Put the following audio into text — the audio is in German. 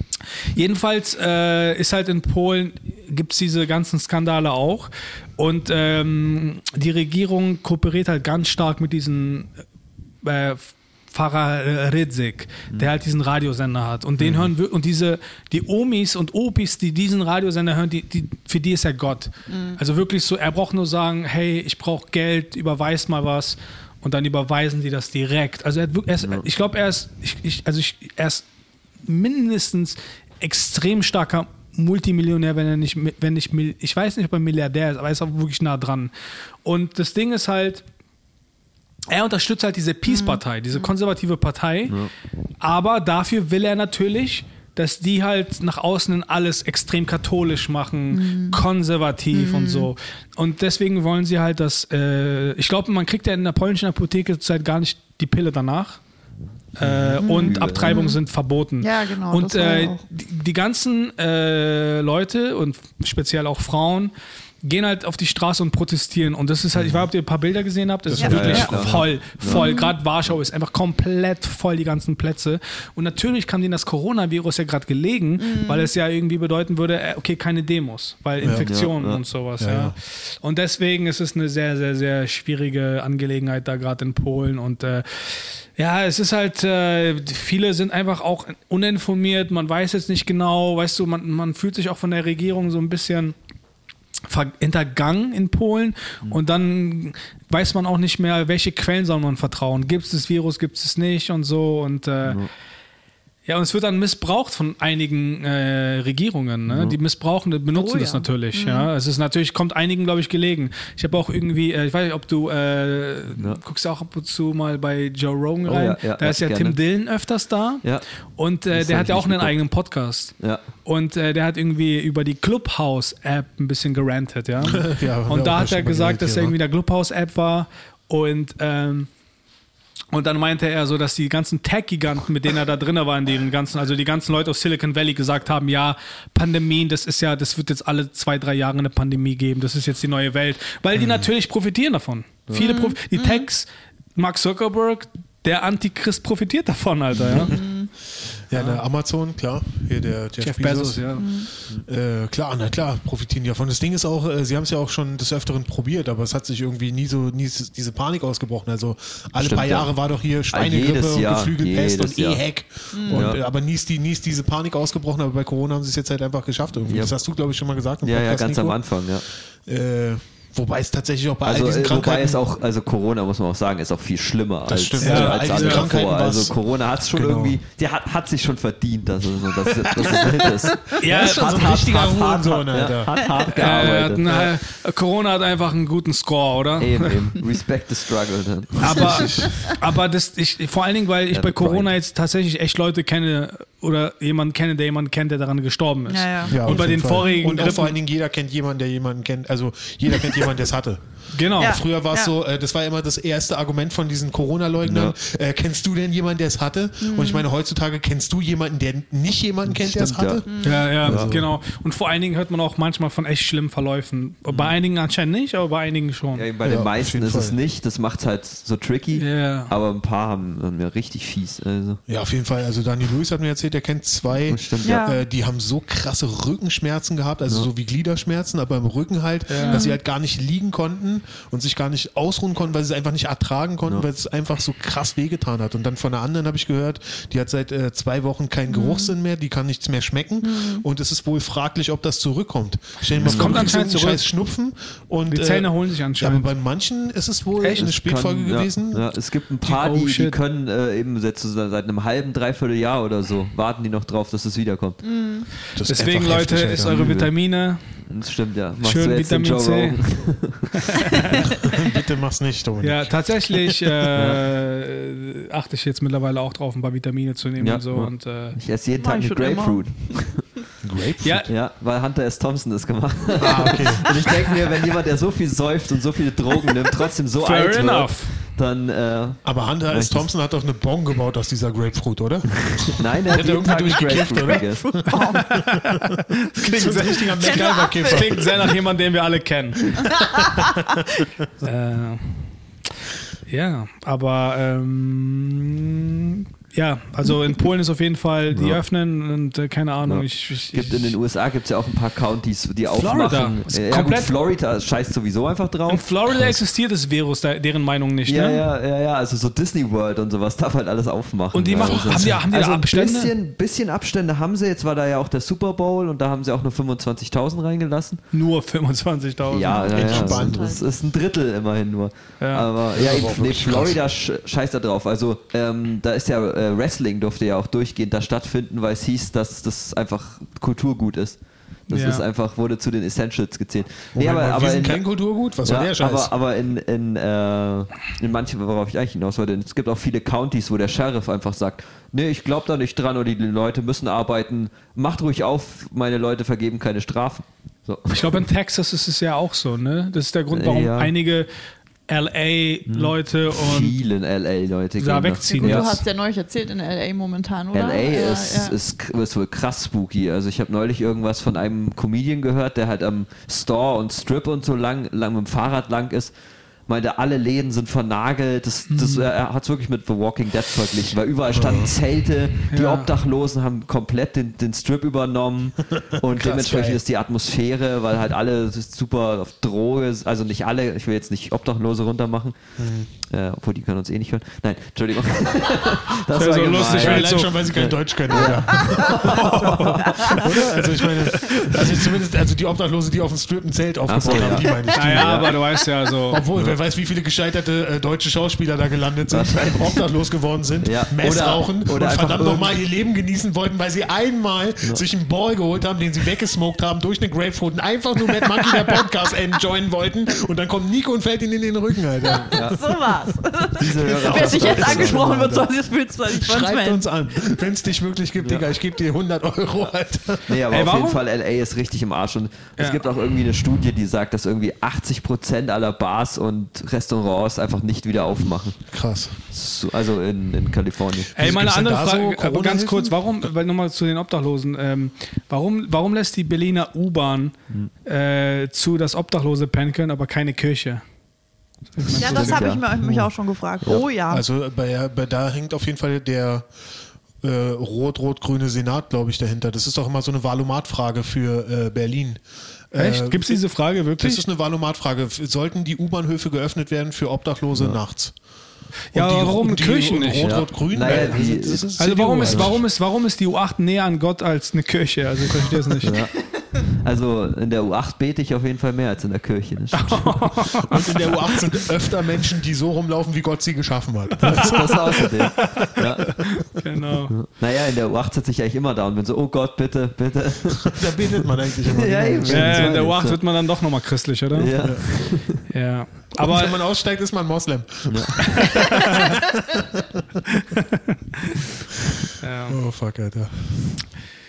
Jedenfalls äh, ist halt in Polen, gibt es diese ganzen Skandale auch. Und ähm, die Regierung kooperiert halt ganz stark mit diesem äh, Pfarrer Ridzik, der halt diesen Radiosender hat. Und den hören wir, und diese, die Omis und Opis, die diesen Radiosender hören, die, die, für die ist er Gott. Also wirklich so, er braucht nur sagen, hey, ich brauche Geld, überweis mal was. Und dann überweisen die das direkt. Also er, er ist, ich glaube, er ist, ich, ich, also ich, er ist mindestens extrem starker Multimillionär, wenn er nicht, wenn nicht, ich weiß nicht, ob er Milliardär ist, aber er ist auch wirklich nah dran. Und das Ding ist halt, er unterstützt halt diese Peace-Partei, diese konservative Partei, aber dafür will er natürlich, dass die halt nach außen alles extrem katholisch machen, konservativ und so. Und deswegen wollen sie halt, dass, äh, ich glaube, man kriegt ja in der polnischen Apotheke zurzeit gar nicht die Pille danach. Äh, und Abtreibungen sind verboten. Ja, genau, Und äh, ja die, die ganzen äh, Leute und speziell auch Frauen gehen halt auf die Straße und protestieren. Und das ist halt, ich weiß, nicht, ob ihr ein paar Bilder gesehen habt, das, Das ist ja, wirklich ja, klar. voll, voll. Gerade Warschau ist einfach komplett voll, die ganzen Plätze. Und natürlich kam denen das Coronavirus ja gerade gelegen, weil es ja irgendwie bedeuten würde, äh, okay, keine Demos, weil Infektionen Ja, ja. und sowas. Ja, Ja, ja. Und deswegen ist es eine sehr, sehr, sehr schwierige Angelegenheit da gerade in Polen. Und äh, ja, es ist halt, äh, viele sind einfach auch uninformiert, man weiß jetzt nicht genau, weißt du, man, man fühlt sich auch von der Regierung so ein bisschen hintergangen in Polen und dann weiß man auch nicht mehr, welche Quellen soll man vertrauen. Gibt es das Virus, gibt es es nicht und so und äh, ja, und es wird dann missbraucht von einigen äh, Regierungen, ne? Die missbrauchen, die benutzen Oh, das ja. natürlich, ja. Es ist natürlich, kommt einigen, glaube ich, gelegen. Ich habe auch irgendwie, äh, ich weiß nicht, ob du äh, guckst auch ab und zu mal bei Joe Rogan Oh, rein. ja, ja, da ist ja ja, Tim gerne. Dillon öfters da. Ja. Und äh, der hat ja auch einen eigenen Podcast. Ja. Und äh, der hat irgendwie über die Clubhouse-App ein bisschen gerantet, ja. Ja, und da hat er gesagt, dass er irgendwie der Clubhouse-App war und ähm, und dann meinte er so, dass die ganzen Tech-Giganten, mit denen er da drin war, in den ganzen, also die ganzen Leute aus Silicon Valley gesagt haben, ja, Pandemien, das ist ja, das wird jetzt alle zwei, drei Jahre eine Pandemie geben, das ist jetzt die neue Welt. Weil Mhm. die natürlich profitieren davon. Viele prof die Techs, Mark Zuckerberg, der Antichrist profitiert davon, Alter, ja. Ja, der Amazon, klar. Hier der Jeff, Jeff Bezos. Bezos, ja. Äh, klar, na klar, profitieren die davon. Das Ding ist auch, äh, sie haben es ja auch schon des Öfteren probiert, aber es hat sich irgendwie nie so, nie diese Panik ausgebrochen. Also alle Stimmt, paar ja. Jahre war doch hier Schweinegrippe jedes und Geflügelpest und. E-Hack. Und, Ja. äh, Aber nie ist, die, nie ist diese Panik ausgebrochen, aber bei Corona haben sie es jetzt halt einfach geschafft irgendwie. Ja. Das hast du, glaube ich, schon mal gesagt. im Ja, ja, ganz am Nico. Anfang, ja. Äh, Wobei es tatsächlich auch bei Also, all diesen äh, wobei Krankheiten. es auch, also Corona muss man auch sagen, ist auch viel schlimmer Das als, stimmt, äh, ja. als diese alle Krankheiten davor. Also Corona hat es schon Genau. irgendwie, die hat, hat sich schon verdient, dass es, so- dass, es- dass es ein Hit ist. Ja, ist schon so ein Hart, richtiger Hurensohn, Alter. Hat hart gearbeitet. na, Corona hat einfach einen guten Score, oder? Eben, eben. Respect the struggle. Dann. Aber, aber das, ich, vor allen Dingen, weil ich Ja, bei Corona jetzt tatsächlich echt Leute kenne oder jemanden kenne, der jemanden kennt, der daran gestorben ist. Ja, ja. Ja, Und bei den Fall. vorigen Und auch vor allen Dingen jeder kennt jemanden, der jemanden kennt. Also jeder kennt jemanden, der es hatte. Genau. Ja. Früher war es Ja. so, äh, das war immer das erste Argument von diesen Corona-Leugnern. Äh, kennst du denn jemanden, der es hatte? Und ich meine, heutzutage kennst du jemanden, der nicht jemanden kennt, der es hatte? ja. Ja, ja, genau. Und vor allen Dingen hört man auch manchmal von echt schlimmen Verläufen. Bei einigen anscheinend nicht, aber bei einigen schon. Ja, bei Ja, den meisten ist es nicht, das macht es halt so tricky. Ja. Aber ein paar haben, haben mir richtig fies. Also. Ja, auf jeden Fall. Also Daniel Lewis hat mir erzählt, der kennt zwei, stimmt, Ja. ja. äh, die haben so krasse Rückenschmerzen gehabt, also so wie Gliederschmerzen, aber im Rücken halt, dass sie halt gar nicht liegen konnten und sich gar nicht ausruhen konnten, weil sie es einfach nicht ertragen konnten, weil es einfach so krass wehgetan hat. Und dann von einer anderen habe ich gehört, die hat seit äh, zwei Wochen keinen Geruchssinn mehr, die kann nichts mehr schmecken und es ist wohl fraglich, ob das zurückkommt. Stell dir mal Das vor, kommt anscheinend zurück. scheiß Schnupfen und Die Zähne äh, holen sich ja, aber anscheinend. bei manchen ist es wohl Echt? eine Spätfolge kann- gewesen. Ja, ja, es gibt ein paar, Die- oh, die können äh, eben seit, seit einem halben, dreiviertel Jahr oder so, warten die noch drauf, dass es wiederkommt. Das ist Deswegen, Leute, heftig, ist eure Vitamine. Das stimmt, ja. Machst Schön Vitamin C. Bitte mach's nicht, Dominik. Ja, tatsächlich äh, achte ich jetzt mittlerweile auch drauf, ein paar Vitamine zu nehmen Ja, und so. ja. Und, äh, Ich esse jeden Tag eine. Grapefruit. Grapefruit. ja, Ja, weil Hunter S. Thompson das gemacht hat. Ah, okay. Und ich denke mir, wenn jemand, der so viel säuft und so viele Drogen nimmt, trotzdem so Fair alt enough. wird, dann, äh, Aber Hunter S. Thompson hat doch eine Bon gebaut aus dieser Grapefruit, oder? nein, er hat irgendwie Tag durchgekifft, Grapefruit oder? gegessen. Klingt ein richtiger MacGyver-Käfer. klingt sehr nach jemandem, den wir alle kennen. äh, ja, aber ähm, ja, also in Polen ist auf jeden Fall, die Ja. öffnen und äh, keine Ahnung, Ja. ich, ich, Gibt in den USA gibt es ja auch ein paar Counties, die Florida. aufmachen. Ist Ja, gut, komplett- Florida scheißt sowieso einfach in drauf. Florida existiert das Virus, da- deren Meinung nicht, Ja, ne? ja, ja, ja, also so Disney World und sowas darf halt alles aufmachen. Und die machen, Also- haben die, haben die also da ein Abstände? bisschen, bisschen Abstände haben sie. Jetzt war da ja auch der Super Bowl und da haben sie auch nur 25.000 reingelassen. Nur 25.000. Ja, ja, ja. Entspannt. Das ist ein Drittel immerhin nur. Ja. Aber ja, aber in, nee, Florida sch scheißt da drauf. Also ähm, da ist ja äh, Wrestling durfte ja auch durchgehend da stattfinden, weil es hieß, dass das einfach Kulturgut ist. Das Ja. ist einfach, wurde zu den Essentials gezählt. Nee, aber, mal, aber wir sind in, kein Kulturgut? Was soll ja, der Scheiß? aber, aber in, in, äh, in manchen, worauf ich eigentlich hinaus wollte, es gibt auch viele Counties, wo der Sheriff einfach sagt, nee, ich glaube da nicht dran oder die Leute müssen arbeiten, macht ruhig auf, meine Leute vergeben keine Strafen. So. Ich glaube, in Texas ist es ja auch so, ne? Das ist der Grund, warum Ja. einige LA-Leute und Vielen LA-Leute Da wegziehen Gut, Ja. du hast ja neulich erzählt in LA momentan, oder? LA Ja, ist, ja. Ist, ist wohl krass spooky. Also ich habe neulich irgendwas von einem Comedian gehört, der halt am Store und Strip und so lang, lang mit dem Fahrrad lang ist. Meinte, alle Läden sind vernagelt. Das, das, Mhm. Er hat es wirklich mit The Walking Dead verglichen, weil überall standen Zelte. Die Ja. Obdachlosen haben komplett den, den Strip übernommen. Und dementsprechend geil. ist die Atmosphäre, weil halt alle super auf Droge, also nicht alle, ich will jetzt nicht Obdachlose runtermachen, Mhm. Äh, obwohl die können uns eh nicht hören. Nein, Entschuldigung. das Wäre so gemein. lustig, ja, wenn allein so- schon, weil sie kein Deutsch können, oder? oder? Also ich meine, also zumindest, also die Obdachlose, die auf dem Strip ein Zelt aufgebaut so, ja. haben, die meine ich. Naja, aber du weißt ja so. Obwohl, wer weiß, wie viele gescheiterte äh, deutsche Schauspieler da gelandet sind, obdachlos geworden sind, Ja. Mess Oder- rauchen oder und einfach verdammt nochmal ihr Leben genießen wollten, weil sie einmal sich einen Ball geholt haben, den sie weggesmoked haben durch eine Grapefruit und einfach nur Mad Monkey der Podcast enjoyen wollten und dann kommt Nico und fällt ihnen in den Rücken, Alter. So war's. Wer sich jetzt angesprochen wird, soll sich von uns Schreibt uns an, wenn es dich wirklich gibt, Digga, ich gebe dir 100 Euro, Alter. Nee, aber Ey, auf warum? jeden Fall LA ist richtig im Arsch. Und es Ja. gibt auch irgendwie eine Studie, die sagt, dass irgendwie 80% aller Bars und Restaurants einfach nicht wieder aufmachen. Krass. So, also in, in Kalifornien. Ey, Wieso meine andere da so Frage, aber ganz Corona-Hilfen? kurz, warum, weil nochmal zu den Obdachlosen, ähm, warum, warum lässt die Berliner U-Bahn äh, zu, dass Obdachlose pennen können, aber keine Kirche? Ja, das habe ich Ja. mir, mich auch schon gefragt. Oh ja. Also bei, bei da hängt auf jeden Fall der äh, rot-rot-grüne Senat, glaube ich, dahinter. Das ist doch immer so eine Valomat-Frage für äh, Berlin. Echt? Äh, Gibt es diese Frage Das wirklich? ist eine Valomat-Frage. Sollten die U-Bahnhöfe geöffnet werden für Obdachlose nachts? Ja, die- aber warum die Kirchen nicht? Rot-Rot-Grün? Naja, die- ist Also CDU warum ist, eigentlich. warum, ist, warum ist die U8 näher an Gott als eine Kirche? Also ich verstehe es nicht. Ja. Also in der U8 bete ich auf jeden Fall mehr als in der Kirche. Und in der U8 sind öfter Menschen, die so rumlaufen, wie Gott sie geschaffen hat. Das, das außerdem. Ja. Genau. Naja, in der U8 sitze ich eigentlich immer da und bin so, oh Gott, bitte, bitte. Da betet man eigentlich immer. Ja, eben. Äh, in der so U8 jetzt, wird man dann doch nochmal christlich, oder? Ja. Ja. Aber Aber wenn man aussteigt, ist man Moslem. ja. Oh fuck, Alter.